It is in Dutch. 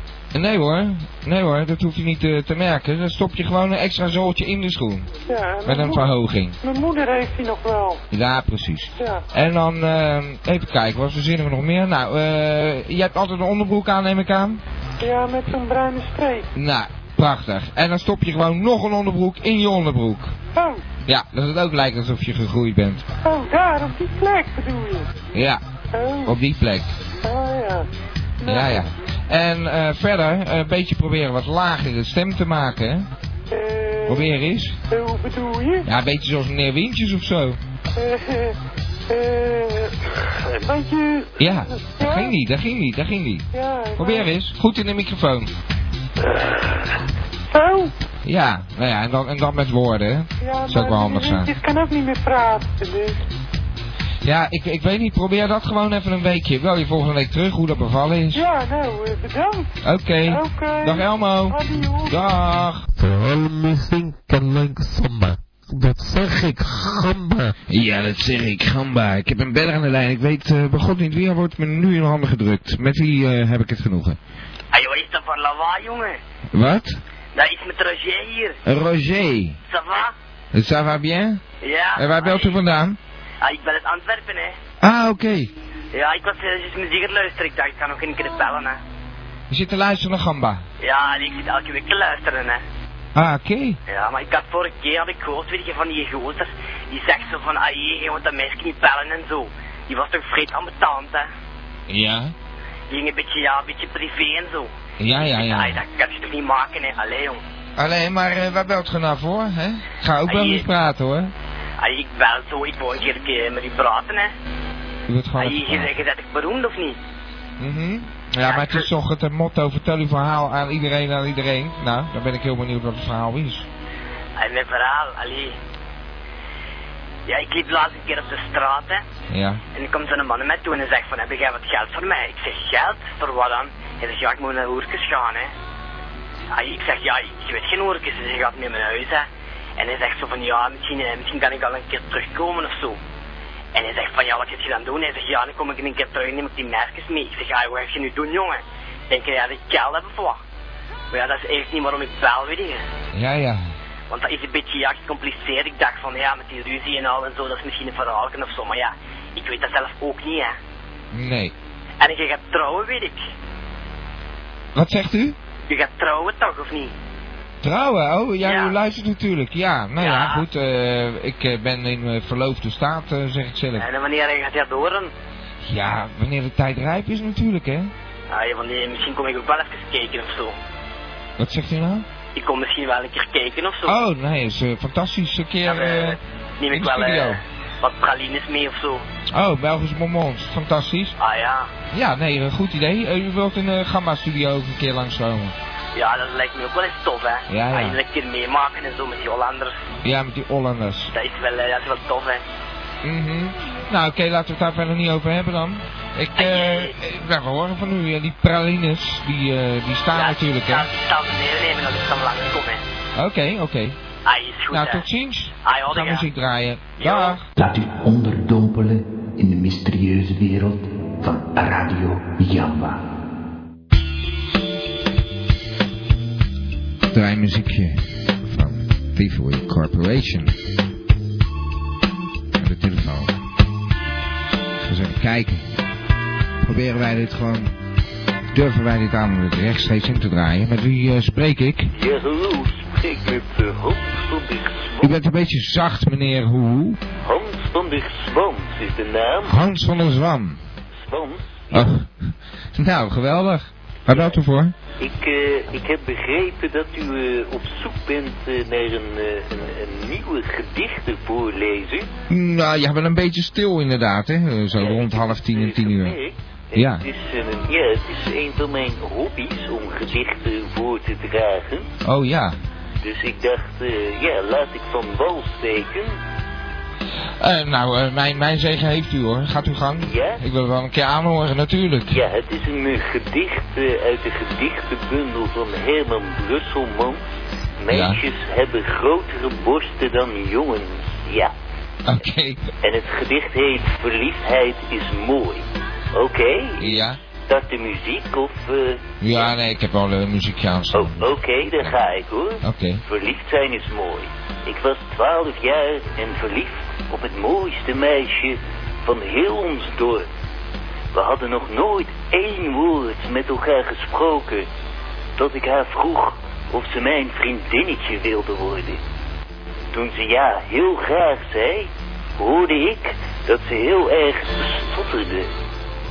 Nee hoor, nee hoor, dat hoef je niet eh, te merken. Dan stop je gewoon een extra zooltje in de schoen. Ja. en Met mijn een moed- verhoging. Mijn moeder heeft die nog wel. Ja, precies. Ja. En dan, ehm, even kijken, wat verzinnen we nog meer? Nou, eh, je hebt altijd een onderbroek aan, neem ik aan. Ja, met zo'n bruine streep. Nou, prachtig. En dan stop je gewoon nog een onderbroek in je onderbroek. Oh, Ja, dat het ook lijkt alsof je gegroeid bent. oh, daar op die plek bedoel je? Ja, Oh, op die plek. ah, ja. Nou, Ja, ja. En eh, verder, eh, een beetje proberen wat lagere stem te maken, hè. eh, Probeer eens. eh, hoe bedoel je? Ja, een beetje zoals meneer Windjes of zo. Eh, eh, eh, weet je... Ja, dat ging niet, dat ging niet, dat ging niet. Ja, nou. ik Probeer weet- eens. Goed in de microfoon. Zo? Ja, nou ja, en dan, en dan met woorden. hè. Oh, Ja, Zou ook wel handig zijn. Ik kan ook niet meer praten, dus... Ja, ik, ik weet niet. Probeer dat gewoon even een weekje. Wel je volgende week terug hoe dat bevallen is. Ja, nou, eh, bedankt. Oké. Oké. Dag Elmo. Adios. Dag. Vooral muziek en leuk samba. Dat zeg ik, gamba. Ja, dat zeg ik. Gamba. Ik heb een beller aan de lijn. Ik weet eh bij God niet wie er wordt me nu in handen gedrukt. Met wie eh, heb ik het genoegen? Hé, wat is dat voor lawaai, jongen? Wat? Dat is met Roger hier. Roger. Ça va? Ça va bien? Ja. En waar belt u Hey. vandaan? Ah, ik ben uit Antwerpen, hè. Ah, oké. Ja, ik was eh, juist muziek aan het luisteren. Ik dacht, ik kan nog een keer bellen, hè. Je zit te luisteren naar Gamba. Ja, en ik zit elke week te luisteren, hè. Ah, oké. Ja, maar ik had vorige keer, had ik gehoord, weet je, van die gozer. Die zegt zo van, ah, je moet dat meisje niet bellen en zo. Die was toch vreed aan mijn tand, hè. Ja. Die ging een beetje, ja, een beetje privé en zo. Ja, ja, Ai, ja. dat kan je toch niet maken, hè. Allee, jong. Alleen, maar eh, waar belt ge nou voor, hè? Ik ga ook wel Ai, eens eh. praten, hoor. Ai, Ah, ik bel zo, ik wou een keer eh, met u praten, hè. U wordt gewoon... Ai, even je praten. zegt, dat ik beroemd of niet? Mhm. Ja, maar het is toch het eh, motto, vertel uw verhaal aan iedereen, aan iedereen. Nou, dan ben ik heel benieuwd wat het verhaal is. En mijn verhaal, allee. Ja, ik liep de laatste keer op de straat, hè. Ja. En er komt zo'n man naar mij toe en hij zegt van, heb jij wat geld voor mij? Ik zeg, geld? Voor wat dan? Hij zegt, ja, ik moet naar Hoerkes gaan, hè. Ah, ik zeg, ja, ik weet geen Hoerkes, dus je gaat mee naar mijn huis, hè. En hij zegt zo van, ja, misschien, eh, misschien kan ik al een keer terugkomen of zo. En hij zegt van, ja, wat gaat je dan doen? Hij zegt, ja, dan kom ik een keer terug en neem ik die merkjes mee. Ik zeg, ah, wat ga je nu doen, jongen? Denk je dat ik geld heb of wat? Maar ja, dat is eigenlijk niet waarom ik bel, weet je. Ja, ja. Want dat is een beetje ja, gecompliceerd. Ik dacht van ja, met die ruzie en al en zo, dat is misschien een verhaal of zo. Maar ja, ik weet dat zelf ook niet, hè. Nee. En je gaat trouwen, weet ik. Wat zegt u? Je gaat trouwen toch, of niet? Trouwen? Oh, ja, Ja. u luistert natuurlijk. Ja, nou ja, Ja. goed. eh, ik eh, ben in eh, verloofde staat, eh, zeg ik zelf. En wanneer gaat dat door? dan? Ja, wanneer de tijd rijp is natuurlijk, hè. Ah, ja, wanneer, misschien kom ik ook wel even kijken of zo. Wat zegt u nou? Ik kom misschien wel een keer kijken of zo. Oh, nee, is eh, fantastisch. Een keer... Dan, eh, eh, in neem ik de wel eh, studio. wat pralines mee of zo. Oh, Belgische bonbons. Fantastisch. Ah ja, Ja, nee, een goed idee. Eh, u wilt in de Gamma-studio ook een keer langskomen. ja, dat lijkt me ook wel eens tof, hè. Ja, ja. Ah, je dat een keer meemaken en zo met die Hollanders. Ja, met die Hollanders. Dat is wel, eh, dat is wel tof, hè. Mhm. Nou, oké, laten we het daar verder niet over hebben dan. Ik, eh, eh, nou, we horen van u, eh, die pralines, die, eh, die staan natuurlijk, hè. Ja, dat is neernemen, dat is dan lang komen. Oké, oké. Hij is goed, Nou, hè. tot ziens. Hij Ik had ga ik, hè. muziek draaien. Ja. Dag. Laat u onderdompelen in de mysterieuze wereld van Radio Jamba. Draai muziekje van Thievery Corporation. Aan de telefoon. Dus even kijken. Proberen wij dit gewoon... Durven wij dit aan om het rechtstreeks in te draaien? Met wie eh, spreek ik? Ja, hallo, spreek met eh, Hans van der U Zwans. bent een beetje zacht, meneer Hoe. Hans van der Zwans is de naam. Hans van der Zwan. Zwans? Oh. Nou, geweldig. Waar belt u voor? Ik, eh, ik heb begrepen dat u eh, op zoek bent eh, naar een, eh, een, een nieuwe gedichtenvoorlezer. Nou, je bent een beetje stil inderdaad, hè? Eh, Zo Ja, ik rond heb half het, tien en eh, tien uur. gemerkt. En Ja. Het is, eh, een, ja, het is een van mijn hobby's om gedichten voor te dragen. Oh ja. Dus ik dacht, eh, ja, laat ik van wal steken. Eh, nou, eh, mijn, mijn zegen heeft u hoor. Gaat u gang. Ja? Ik wil het wel een keer aanhoren, natuurlijk. Ja, het is een eh, gedicht eh, uit de gedichtenbundel van Herman Brusselman. Meisjes hebben grotere borsten dan jongens. Ja. Oké. En het gedicht heet Verliefdheid is mooi. Oké, Ja? start de muziek of... eh, Ja, nee, ik heb al een muziekje aan staan. Oh, oké, daar ga ik hoor. Oké. Verliefd zijn is mooi. Ik was twaalf jaar en verliefd op het mooiste meisje van heel ons dorp. We hadden nog nooit één woord met elkaar gesproken. Tot ik haar vroeg of ze mijn vriendinnetje wilde worden. Toen ze ja heel graag zei, hoorde ik dat ze heel erg stotterde.